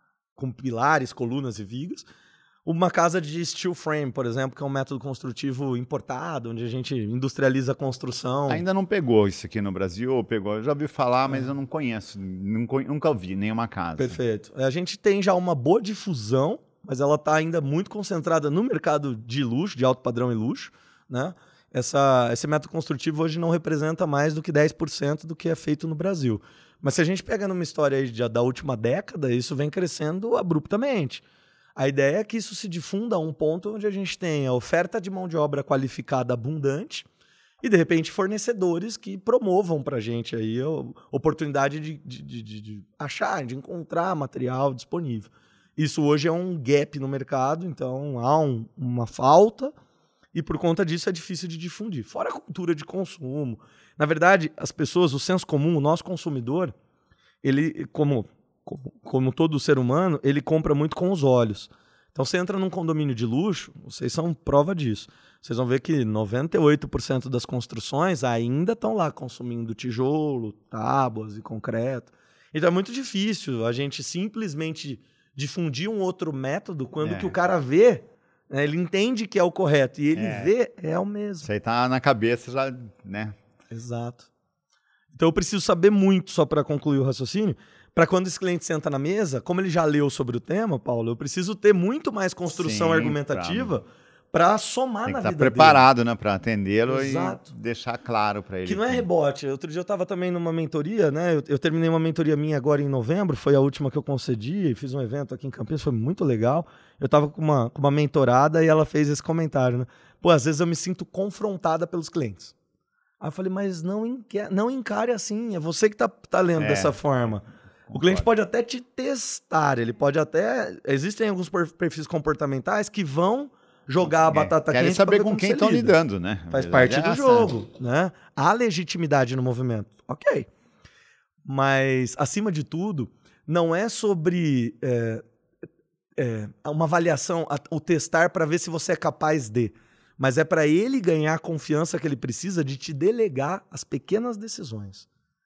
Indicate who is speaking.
Speaker 1: com pilares, colunas e vigas, uma casa de steel frame, por exemplo, que é um método construtivo importado, onde a gente industrializa a construção.
Speaker 2: Ainda não pegou isso aqui no Brasil, ou pegou? Eu já ouvi falar, mas eu não conheço, nunca, nunca vi nenhuma casa.
Speaker 1: Perfeito. A gente tem já uma boa difusão, mas ela está ainda muito concentrada no mercado de luxo, de alto padrão e luxo, né? Essa, esse método construtivo hoje não representa mais do que 10% do que é feito no Brasil. Mas se a gente pega numa história aí da última década, isso vem crescendo abruptamente. A ideia é que isso se difunda a um ponto onde a gente tenha oferta de mão de obra qualificada abundante e, de repente, fornecedores que promovam para a gente aí a oportunidade de, de, de, de, achar, de encontrar material disponível. Isso hoje é um gap no mercado, então há um, uma falta e, por conta disso, é difícil de difundir. Fora a cultura de consumo. Na verdade, as pessoas, o senso comum, o nosso consumidor, ele, como como, como todo ser humano, ele compra muito com os olhos. Então você entra num condomínio de luxo, vocês são prova disso. Vocês vão ver que 98% das construções ainda estão lá consumindo tijolo, tábuas e concreto. Então é muito difícil a gente simplesmente difundir um outro método quando é. que o cara vê, né, ele entende que é o correto e ele é. vê é o mesmo.
Speaker 2: Isso aí tá na cabeça já, né?
Speaker 1: Exato. Então eu preciso saber muito só para concluir o raciocínio para quando esse cliente senta na mesa, como ele já leu sobre o tema, Paulo, eu preciso ter muito mais construção Sim, argumentativa para somar Tem que na
Speaker 2: tá
Speaker 1: vida
Speaker 2: preparado,
Speaker 1: dele.
Speaker 2: né, para atendê-lo e deixar claro para ele.
Speaker 1: Que não é rebote. Outro dia eu estava também numa mentoria, né? Eu, eu, terminei uma mentoria minha agora em novembro, foi a última que eu concedi, fiz um evento aqui em Campinas, foi muito legal. Eu estava com uma, com uma mentorada e ela fez esse comentário, né? Pô, às vezes eu me sinto confrontada pelos clientes. Aí eu falei, mas não, enca não encare assim, é você que tá, tá lendo é. dessa forma. O cliente pode até te testar, ele pode até. Existem alguns perfis comportamentais que vão jogar a é, batata
Speaker 2: quente.
Speaker 1: Querem
Speaker 2: saber com quem estão lidando, né?
Speaker 1: Faz parte é do jogo, né? Há legitimidade no movimento. Ok. Mas, acima de tudo, não é sobre é, é, uma avaliação, o testar para ver se você é capaz de. Mas é para ele ganhar a confiança que ele precisa de te delegar as pequenas decisões.